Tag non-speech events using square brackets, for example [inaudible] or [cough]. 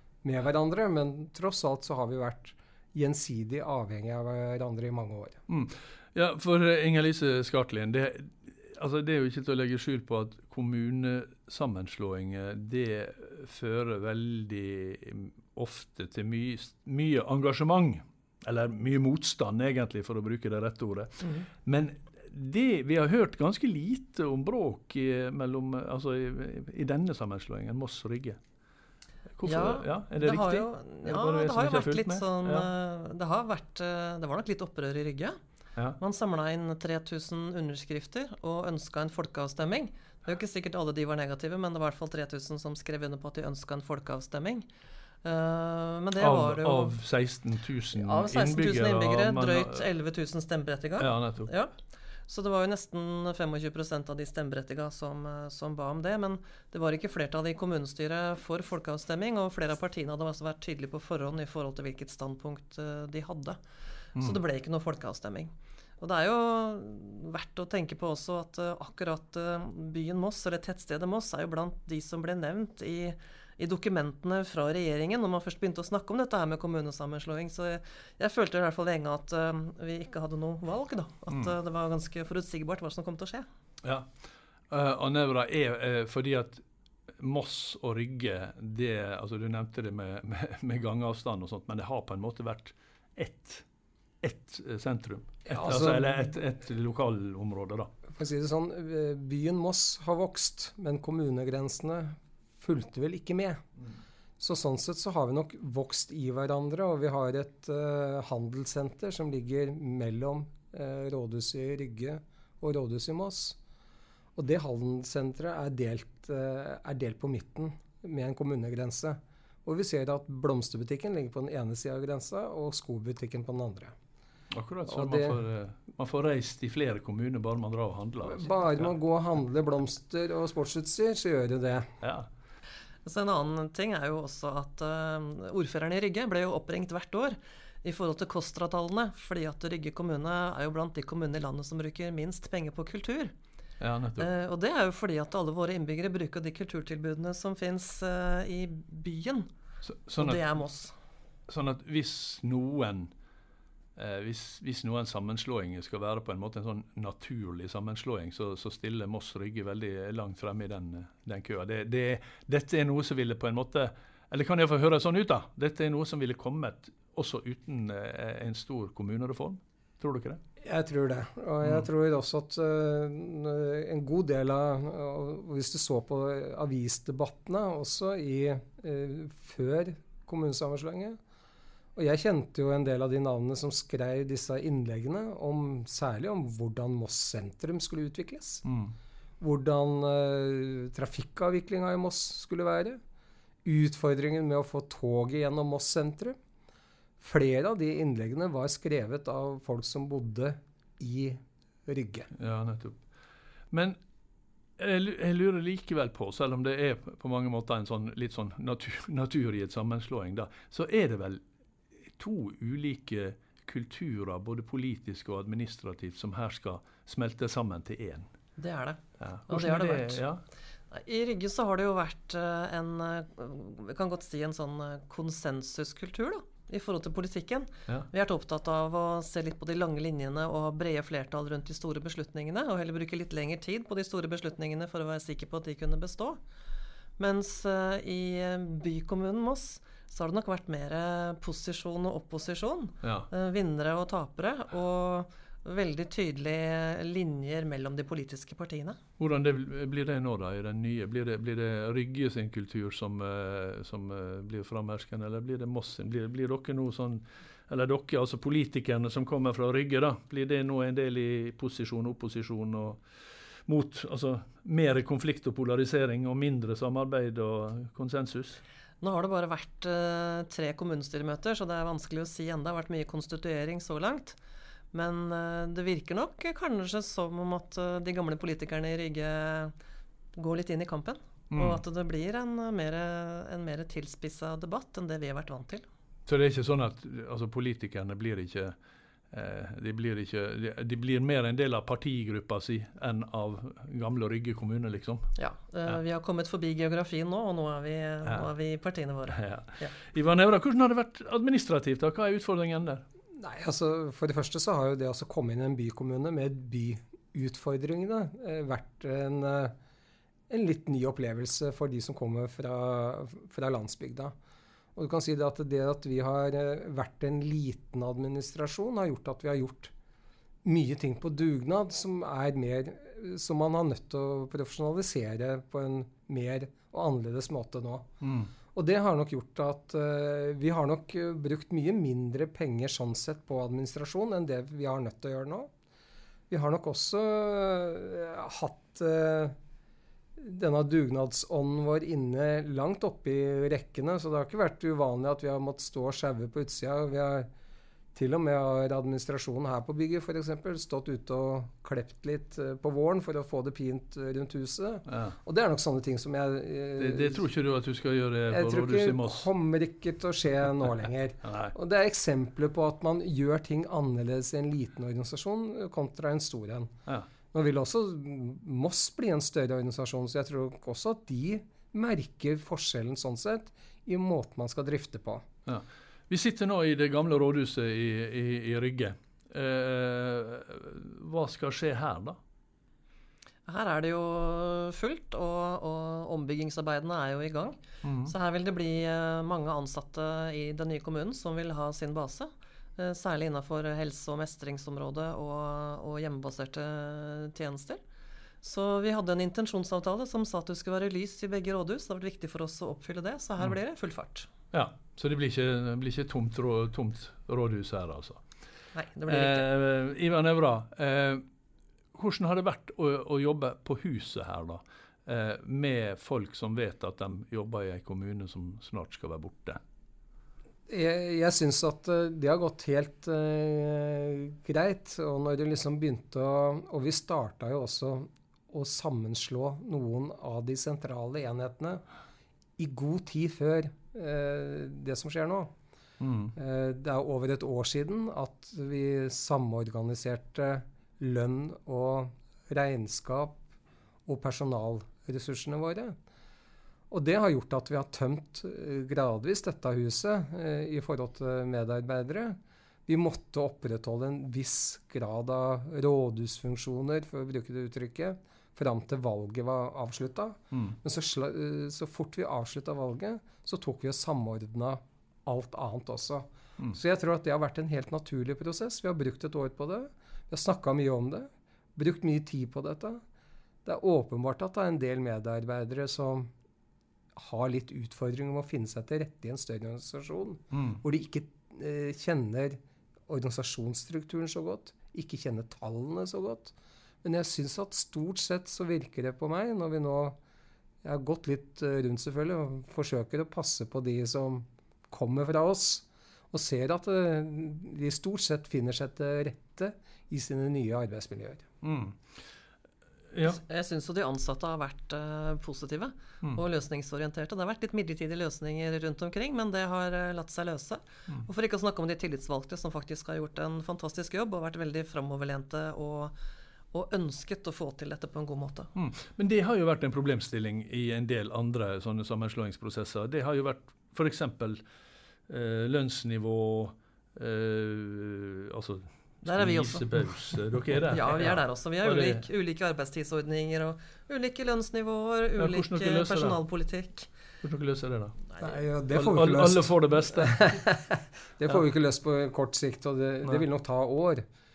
med hverandre, men tross alt så har vi vært gjensidig avhengig av hverandre i mange år. Mm. Ja, for uh, Inger-Lise Skartlien, det, altså det er jo ikke til å legge skjul på at kommunesammenslåinger det fører veldig ofte til mye, mye engasjement. Eller mye motstand, egentlig, for å bruke det rette ordet. Mm. Men det, vi har hørt ganske lite om bråk i, mellom, altså i, i denne sammenslåingen, Moss og Rygge. Hvorfor, ja, ja, Er det, det riktig? Jo, ja, det, det har jo vært litt sånn ja. Eh, det, har vært, eh, det var nok litt opprør i Rygge. Ja. Man samla inn 3000 underskrifter og ønska en folkeavstemning. Det er jo ikke sikkert alle de var negative, men det var i hvert fall 3000 som skrev under på at de ønska en folkeavstemning. Uh, men det av, var jo Av 16 000 av 16 000 innbyggere? innbyggere drøyt 11 000 stemmeberettiga. Ja, nettopp. Ja. Så det var jo nesten 25% av de stemmeberettiga som, eh, som, ba om det. Men det var ikke flertall i kommunestyret for folkeavstemning, og flere av partiene hadde også vært tydelige på forhånd i forhold til hvilket standpunkt de hadde. Mm. Så det ble ikke noe folkeavstemning. Og det er jo verdt å tenke på også at akkurat byen Moss, eller tettstedet Moss, er jo blant de som ble nevnt i i dokumentene fra regjeringen når man først begynte å snakke om dette her med kommunesammenslåing. Så jeg, jeg følte i hvert fall lenge at uh, vi ikke hadde noe valg. da. At uh, det var ganske forutsigbart hva som kom til å skje. Ja, uh, og Nevra er uh, fordi at Moss og Rygge, det, altså du nevnte det med, med, med, gangavstand og sånt, men det har på en måte vært ett ett sentrum. Et, Ja, altså, altså- eller et, et lokalområde, da. For å si det sånn, Byen Moss har vokst, men kommunegrensene fulgte vel ikke med. Så sånn sett så har vi nok vokst i hverandre, og vi har et uh, handelssenter som ligger mellom uh, rådhuset i Rygge og rådhuset i Moss. Og det handelssenteret er delt, eh, er delt på midten med en kommunegrense. Og vi ser at blomsterbutikken ligger på den ene sida av grensa, og skobutikken på den andre. Akkurat så det, man, får, man får reist i flere kommuner bare man drar og handler. altså. Bare man går og handler blomster og sportsutstyr, så gjør det det. Ja. Så en annen ting er jo også at uh, ordføreren i Rygge ble jo oppringt hvert år i forhold til KOSTRA-tallene, fordi at Rygge kommune er jo blant de kommunene i landet som bruker minst penger på kultur. ja. Eh, og det er jo fordi at alle våre innbyggere bruker de kulturtilbudene som fins i byen, Så, og sånn, det at, er Moss. sånn at hvis noen eh, hvis, hvis noen sammenslåinger skal være på en måte en sånn naturlig sammenslåing, så, så stiller Moss Rygge veldig langt fremme i den, den køa. Det, det, dette er noe som ville på en måte Eller kan jeg få høre sånn ut, da? Dette er noe som ville kommet også uten eh, en stor kommunereform? Tror du ikke det? Jeg tror det. Og jeg Mm. tror også at uh, en god del av uh, Hvis du så på avisdebattene også i, uh, før kommunesammenslåingen Og jeg kjente jo en del av de navnene som skrev disse innleggene, om, særlig om hvordan Moss sentrum skulle utvikles. Mm. Hvordan uh, trafikkavviklinga i Moss skulle være. Utfordringen med å få toget gjennom Moss sentrum. Flere av de innleggene var skrevet av folk som bodde i Rygge. Ja, nettopp. Men jeg lurer likevel på, selv om det er på mange måter en sånn, litt sånn natur, naturgitt sammenslåing, da, så er det vel to ulike kulturer, både politisk og administrativt, som her skal smelte sammen til én. Det er det. Ja. Og det har det vært. Ja. I Rygge så har det jo vært eh, en eh, Vi kan godt si en sånn eh, konsensuskultur, da. I forhold til politikken. Ja. Vi har vært opptatt av å se litt på de lange linjene og ha brede flertall rundt de store beslutningene, og heller bruke litt lengre tid på de store beslutningene for å være sikker på at de kunne bestå. Mens i bykommunen Moss så har det nok vært mer posisjon og opposisjon. ja. eh, Vinnere og tapere. Og veldig tydelige linjer mellom de politiske partiene. Hvordan det, blir det nå, da, i den nye? Blir det, blir det Rygge sin kultur som, eh, som eh, blir framherskende, eller blir det Moss sin? Blir, blir dere nå sånn Eller dere, altså politikerne som kommer fra Rygge, da, blir det nå en del i posisjon og opposisjon og mot altså mer konflikt og polarisering og mindre samarbeid og konsensus? Nå har det bare vært eh, tre kommunestyremøter, så det er vanskelig å si ennå. Det har vært mye konstituering så langt. Men eh, det virker nok kanskje som om at eh, de gamle politikerne i Rygge går litt inn i kampen. Mm. Og at det blir en eh, mer, en mer tilspissa debatt enn det vi har vært vant til. Så det er ikke sånn at altså, politikerne blir ikke de, blir ikke de, de blir mer en del av partigruppa si enn av gamle Rygge kommune, liksom? Ja, eh, Ja. Vi har kommet forbi geografien nå, og nå er vi, nå er vi partiene våre. Ja. Ja. Ivar Nævra, hvordan har det vært administrativt? da? Hva er utfordringen der? Nei, altså For det første så har jo det å komme inn i en bykommune med byutfordringene eh, vært en, eh, en litt ny opplevelse for de som kommer fra, fra landsbygda. Og du kan si det at det at vi har eh, vært en liten administrasjon, har gjort at vi har gjort mye ting på dugnad som er mer som man har nødt til å profesjonalisere på en mer og annerledes måte nå. Og det har nok gjort at uh, vi har nok eh, brukt mye mindre penger sånn sett på administrasjon enn det vi har nødt til å gjøre nå. Vi har nok også uh, hatt eh, denne dugnadsånden vår inne langt oppe i rekkene, så det har ikke vært uvanlig at vi har måttet stå og sjaue på utsida. Vi har til og med har administrasjonen her på bygget for eksempel, stått ute og klept litt eh, på våren for å få det pint rundt huset. Ja. Og det er nok sånne ting som jeg eh, Det, det tror ikke du at du skal gjøre jeg på rådhuset i ikke det kommer ikke til å skje nå lenger. [laughs] Og det er eksempler på at man gjør ting annerledes i en liten organisasjon kontra en stor en. Ja. Nå vil også Moss bli en større organisasjon, så jeg tror også at de merker forskjellen sånn sett i måten man skal drifte på. Ja. Vi sitter nå i det gamle rådhuset i, i, i Rygge. Eh, hva skal skje her, da? Her er det jo fullt, og, og ombyggingsarbeidene er jo i gang. Så her vil det bli eh, mange ansatte i den nye kommunen som vil ha sin base. Eh, særlig innenfor helse- og mestringsområdet og, og hjemmebaserte tjenester. Så vi hadde en intensjonsavtale som sa at det skulle være lys i begge rådhus. Det har vært viktig for oss å oppfylle det, så her Mm. blir det full fart. Ja, Så det blir ikke, det blir ikke tomt, rå, tomt rådhus her, altså. Nei, det blir ikke. Eh, Ivar Nevra, eh, hvordan har det vært å, å jobbe på huset her, da? Eh, med folk som vet at de jobber i en kommune som snart skal være borte? Jeg, jeg syns at eh, det har gått helt eh, greit. Og når det liksom begynte å Og vi starta jo også å sammenslå noen av de sentrale enhetene i god tid før eh, det som skjer nå. Mm. Eh, det er over et år siden at vi samorganiserte lønn og regnskap og personalressursene våre. Og det har gjort at vi har tømt eh, gradvis dette huset eh, i forhold til medarbeidere. Vi måtte opprettholde en viss grad av rådhusfunksjoner, for å bruke det uttrykket, fram til valget var avslutta. Mm. Men så, eh, så fort vi avslutta valget, så tok vi og samordna alt annet også. Mm. Så jeg tror at det har vært en helt naturlig prosess. Vi har brukt et år på det. Vi har snakka mye om det. Brukt mye tid på dette. Det er åpenbart at det er en del medarbeidere som har litt utfordringer med å finne seg til rette i en større organisasjon, Mm. hvor de ikke eh, kjenner organisasjonsstrukturen så godt, ikke kjenner tallene så godt. Men jeg syns at stort sett så virker det på meg, når vi nå Jeg har gått litt eh, rundt selvfølgelig og forsøker å passe på de som kommer fra oss, og ser at eh, de stort sett finner seg til rette i sine nye arbeidsmiljøer. Mm. Ja. Jeg syns jo de ansatte har vært uh, positive Mm. og løsningsorienterte. Det har vært litt midlertidige løsninger rundt omkring, men det har uh, latt seg løse. Mm. Og for ikke å snakke om de tillitsvalgte, som faktisk har gjort en fantastisk jobb og vært veldig framoverlente og, og ønsket å få til dette på en god måte. Mm. Men det har jo vært en problemstilling i en del andre sånne sammenslåingsprosesser. Det har jo vært f.eks. Eh, lønnsnivå eh, Altså Der er vi også. spisepause. Dere er der? [laughs] Ja, vi er der også. Vi har ulik, ulike arbeidstidsordninger og ulike lønnsnivåer, Ja, ulik dere personalpolitikk. Hvordan dere løser det, da? Nei, ja, det får vi Alle, alle får det beste. [laughs] Det får vi ikke løst på kort sikt, og det, det vil nok ta år.